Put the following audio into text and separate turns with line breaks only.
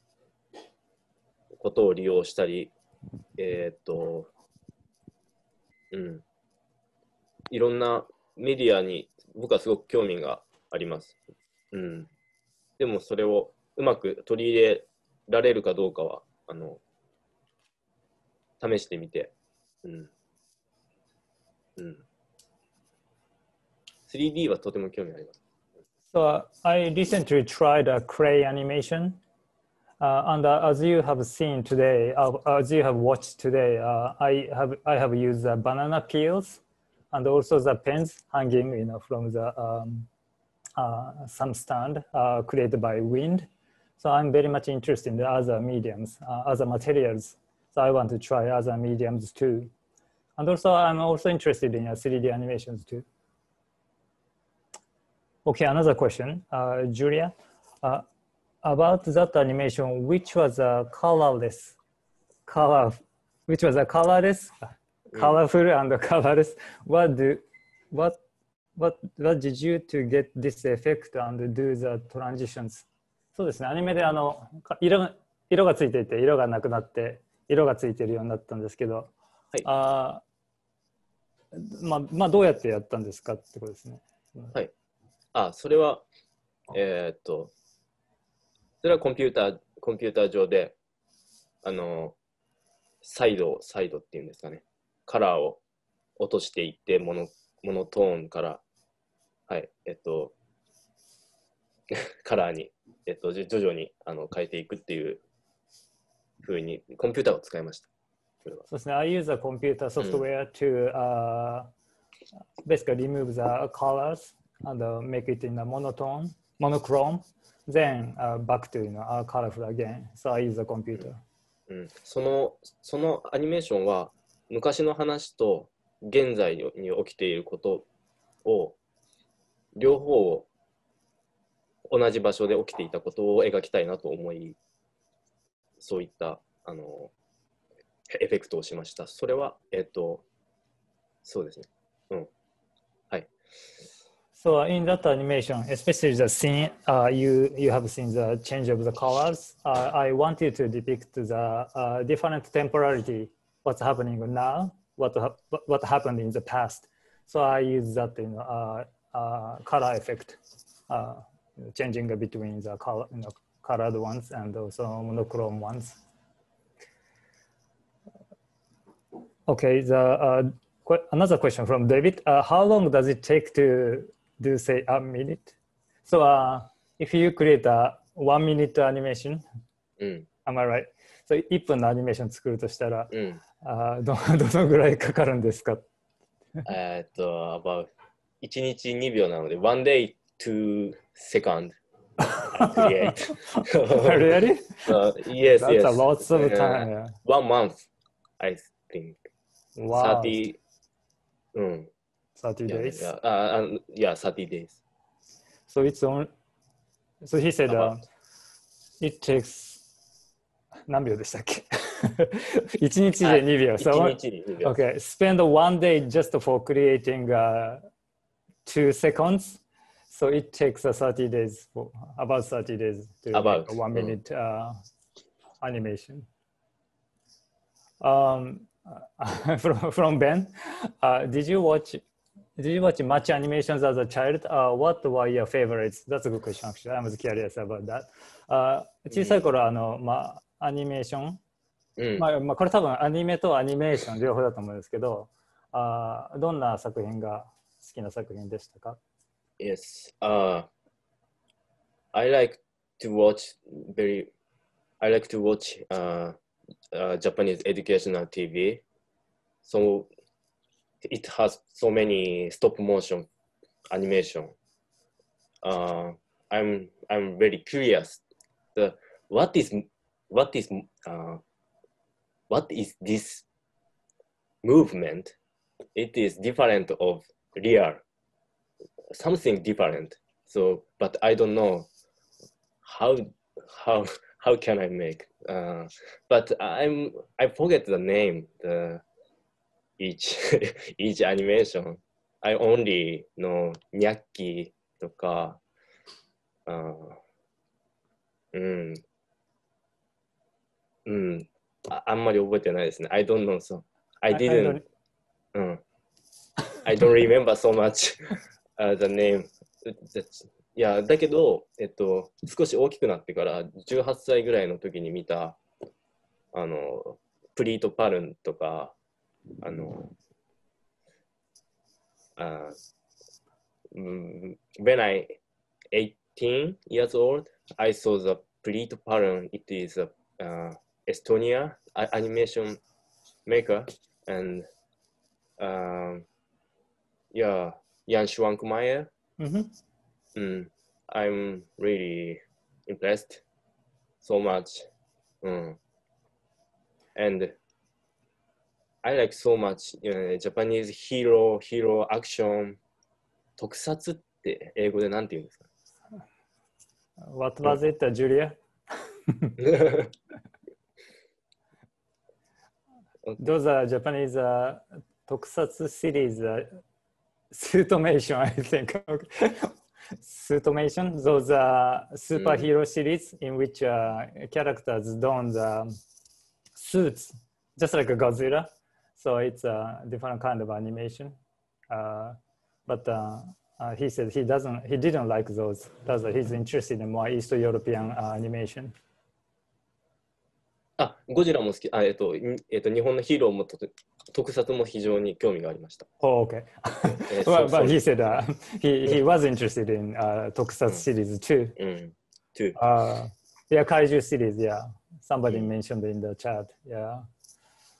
ことを利用したり、えっと、うん。いろんなメディアに僕はすごく興味があります。うん。でもそれをうまく取り入れられるかどうかは、あの、試してみて、うん。Mm. 3D はとても興味あります。
So uh, I recently tried a cray animation. Uh, and as you have seen today, uh, as you have watched today, uh, I have I have used banana peels, and also the pens hanging, you know, from the um, some stand created by wind. So I'm very much interested in the other mediums, other materials. So I want to try other mediums too. And also I'm also interested in uh, 3D animations too. Okay, another question, uh, Julia. Uh, about that animation, which was a colorless, color, which was a colorless, colorful and colorless. What do, what, what, what did you to get this effect and do the transitions? そうですね、アニメであのか色が色がついていて色がなくなって色がついてるようになったんですけど、
はい
あーまあまあどうやってやったんですかってことですね。
はいあ、それは、えーっと、それはコンピューター、コンピューター上で、あの、サイド、サイドっていうんですかね、カラーを落としていって、モノモノトーンから、はい、えっと、カラーに、えっと、徐々にあの変えていくっていうふうに、コンピューターを使いました。それは。
そうですね。I use a computer software to、uh, basically remove the colors and uh, make it in a monotone, monochrome, then uh, back to you know, uh, colorful again. So I use a computer.
うん、そのそのアニメーションは昔の話と現在に起きていることを両方を同じ場所で起きていたことを描きたいなと思いそういったあのエフェクトをしましたそれはえっとそうですねうんはい
So uh, in that animation, especially the scene, uh, you you have seen the change of the colors. Uh, I wanted to depict the uh, different temporality, what's happening now, what ha what happened in the past. So I use that in uh, uh, color effect, uh, changing between the color, you know, colored ones and also monochrome ones. Okay, the uh, que- another question from David. Uh, how long does it take to do say a minute? So uh, if you create a one minute animation,
うん、
am I right? So 1分のアニメーション作るとしたら、
うん。
あーどどのぐらいかかるんですか
えーっと、about 1日2秒なので、one day to second. Create.
Really?
Uh, yes,
That's
yes.
a lots of
Uh,
time. yeah.
one month, I think.
Wow.
30, um,
30 days?
Yeah, uh, and, yeah, 30 days.
So it's on, so he said uh, it takes 何秒でしたっけ1日で2秒。So, 1
日で2秒。
Okay, spend one day just for creating、uh, two seconds. So it takes uh, 30 days, for, about 30 days to
about.
One
mm.
minute uh, animation. Um, from, from Ben, uh, did you watch did you watch much animations as a child? Uh, what were your favorites? That's a good question, actually. I was curious about that. Uh, 小さい頃、あの、まあ、アニメーション、
うん。
まあ、まあ、これ多分アニメとアニメーション両方だと思うんですけど、あーどんな作品が好きな作品でしたか
Yes. Uh, I like to watch very. I like to watch uh, uh, Japanese educational TV. So it has so many stop motion animation. Uh, I'm I'm very curious. The what is what is uh, what is this movement? It is different of real something different. So, but I don't know how how how can I make. Uh, but I'm I forget the name the each each animation. I only know ニャッキとか、あうん、うん、ああんまり覚えてないですね。I don't know. So I
I- I
didn't.
don't-
うん。I don't remember so much、uh, the name. That's- いや、だけど、えっと、少し大きくなってから、18歳ぐらいの時に見た、あの、プリート・パルンとか、あの、あうん when I 18 years old, I saw the Preet Paran. It is a uh, Estonia a- animation maker, and um, yeah, Jan Schwankmeier.
Mhm.
Mm, I'm really impressed so much. Mm. And I like so much uh, Japanese hero, hero action. 特撮って英語でなんて言うんですか
What was it, uh, Julia? Those are Japanese uh, tokusatsu series, uh, Suitomation, I think. Suitomation, those are superhero series in which uh, characters don the suits, just like a Godzilla. So it's a different kind of animation. Uh, but uh, uh, he said he doesn't, he didn't like those. That's he's interested in more East European uh, animation.
あ、ゴジラも好き。あ、えっと、んえっと、日本のヒーローもと特撮も非常に興味がありました。
Oh, okay.
えー
well, but he said uh, he, he was interested in uh, Tokusatsu series too.
うん。to
Uh, yeah, Kaiju series, yeah. Somebody
Mm.
mentioned in the chat, yeah.